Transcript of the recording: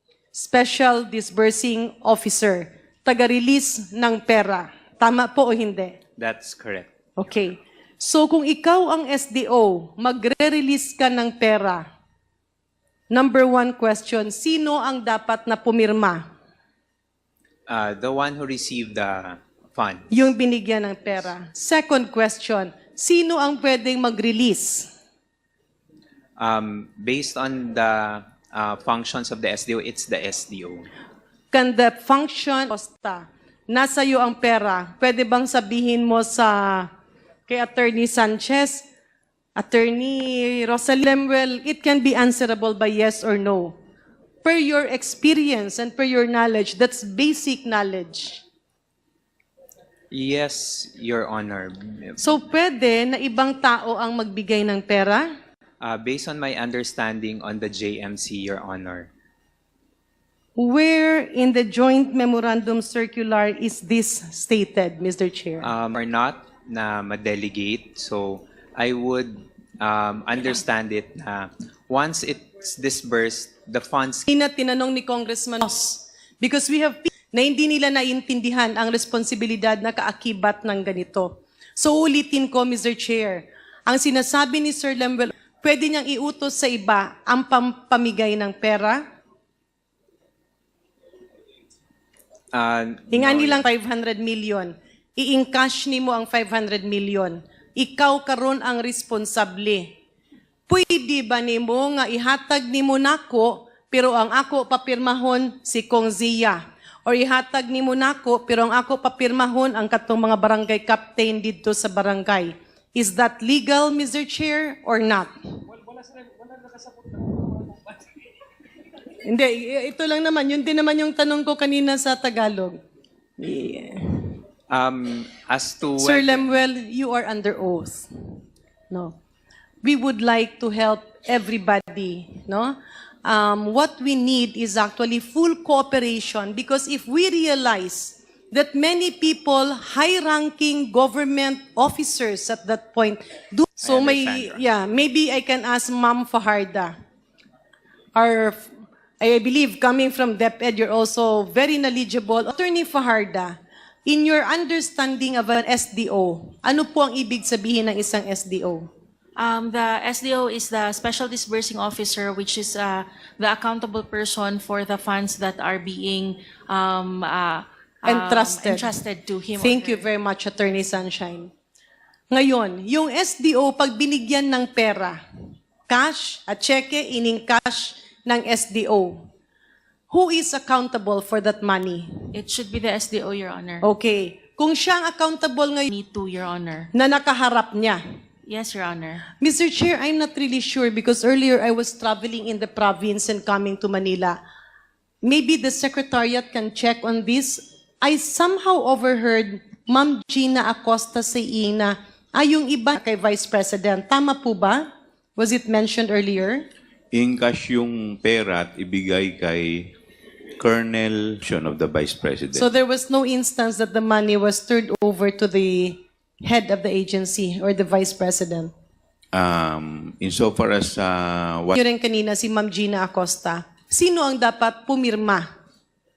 Special Disbursing Officer, taga-release ng pera. Tama po o hindi? That's correct. Okay. So kung ikaw ang SDO, magre-release ka ng pera. Number one question, sino ang dapat na pumirma? Uh, the one who received the fund. Yung binigyan ng pera. Second question, sino ang pwedeng mag-release? Um, based on the uh, functions of the SDO, it's the SDO. Can the function, Costa, nasa iyo ang pera, pwede bang sabihin mo sa kay Attorney Sanchez, Attorney Rosalem, well, it can be answerable by yes or no. Per your experience and per your knowledge, that's basic knowledge. Yes, Your Honor. So pwede na ibang tao ang magbigay ng pera? Uh, based on my understanding on the JMC, Your Honor. Where in the joint memorandum circular is this stated, Mr. Chair? um, or not na ma-delegate. So I would um, understand it na once it's disbursed, the funds Kanina tinanong ni Congressman Ross, because we have na hindi nila naintindihan ang responsibilidad na kaakibat ng ganito. So ulitin ko, Mr. Chair, ang sinasabi ni Sir Lemuel, pwede niyang iutos sa iba ang pampamigay ng pera? uh, Hinga no, nilang 500 million. I-encash ni mo ang 500 million. Ikaw karon ang responsable. Pwede ba nimo nga ihatag nimo nako pero ang ako papirmahon si Kong Zia? Or ihatag nimo nako pero ang ako papirmahon ang katong mga barangay captain dito sa barangay? Is that legal, Mr. Chair, or not? Hindi, ito lang naman. Yun din naman yung tanong ko kanina sa Tagalog. Yeah. um, as to Sir Lemuel, you are under oath. No. We would like to help everybody, no? Um, what we need is actually full cooperation because if we realize that many people, high-ranking government officers at that point, do so may yeah, maybe I can ask Ma'am Fajarda. Our I believe coming from DepEd, you're also very knowledgeable. Attorney Fajarda, in your understanding of an SDO, ano po ang ibig sabihin ng isang SDO? Um, the SDO is the Special Disbursing Officer, which is uh, the accountable person for the funds that are being um, uh, Entrusted. entrusted to him. Thank you very much, Attorney Sunshine. Ngayon, yung SDO, pag binigyan ng pera, cash at cheque, ining cash ng SDO, who is accountable for that money? It should be the SDO, Your Honor. Okay. Kung siya ang accountable ngayon Me too, Your Honor. na nakaharap niya, Yes, Your Honor. Mr. Chair, I'm not really sure because earlier I was traveling in the province and coming to Manila. Maybe the Secretariat can check on this. I somehow overheard Ma'am Gina Acosta saying na, ay yung iba kay Vice President. Tama po ba? Was it mentioned earlier? in-cash yung pera at ibigay kay colonel of the vice president. So there was no instance that the money was turned over to the head of the agency or the vice president. um, insofar as uh, what Yun rin kanina si Ma'am Gina Acosta. Sino ang dapat pumirma?